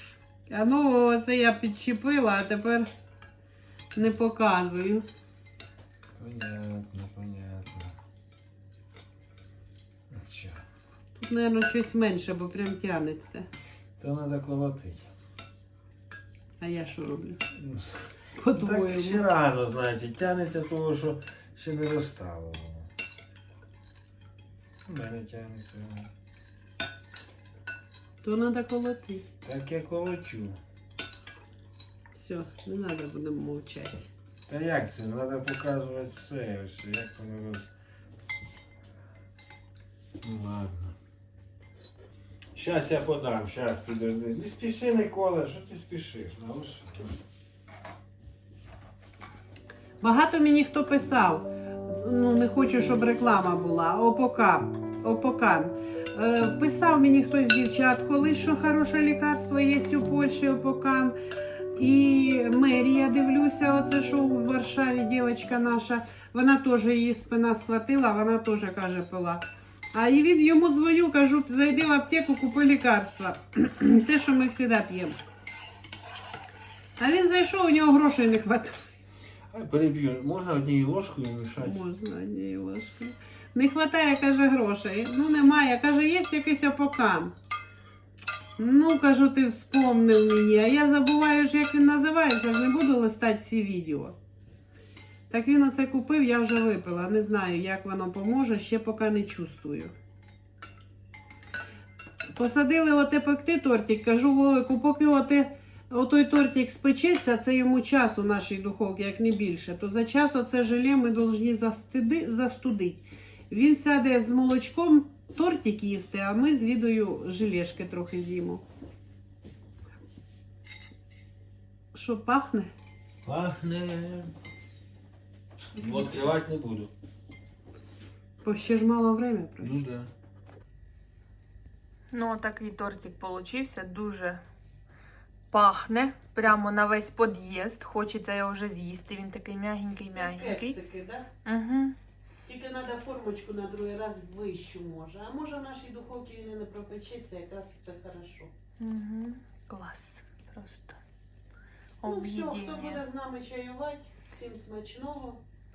А ну, оце я підчепила, а тепер не показую. Понятно, понятно. Що? Тут, мабуть, щось менше, бо прям тянеться. То треба колотити. А я що роблю? Ну, Так По-твоєму. ще рано, значить, тянеться того, що ще не достало. У мене тянеться. воно. То треба колоти. Так я колочу. Все, не треба будемо мовчати. Та як це? Треба показувати все, ось, як воно роз... Ладно. Щас я подам, щас підожди. Не спіши, Никола, що ти спішиш? Ну, що? Багато мені хто писав. Ну, не хочу, щоб реклама була. Опокан. Опокан. Е, писав мені хтось з дівчат, коли що хороше лікарство є у Польщі Опокан. І Мерія, дивлюся, оце що у Варшаві дівчинка наша, вона теж її спина схватила, вона теж каже пила. А і від йому дзвоню, кажу, зайди в аптеку, купи лікарства. Те, що ми завжди п'ємо. А він зайшов, у нього грошей не. Ай, переб'ю, можна однією ложкою мішати? Можна однією ложкою. Не вистачає, каже, грошей. Ну немає. Каже, є якийсь опокан. Ну, кажу, ти вспомнив мені, а я забуваю, як він називається, ж не буду листати всі відео. Так він оце купив, я вже випила. Не знаю, як воно поможе, ще поки не чувствую. Посадили оте пекти тортик, кажу, Вовику, поки оте, отой тортик спечеться, це йому час у нашій духовці, як не більше, то за час оце желе ми повинні застиди, застудити. Він сяде з молочком тортик їсти, а ми з Лідою желешки трохи з'їмо. Що пахне? Пахне. Відкривати не буду. Бо ще ж мало время пройшло. Ну да. Ну, такий тортик получився, дуже пахне. Прямо на весь під'їзд. Хочеться його вже з'їсти. Він такий м'ягенький-мягенький. Кексики, да? Угу. Тільки треба формочку на другий раз вищу може. А може в нашій духовці не пропечеться, якраз це хорошо. Угу. Клас. Просто. Ну все, хто буде з нами чаювати, всім смачного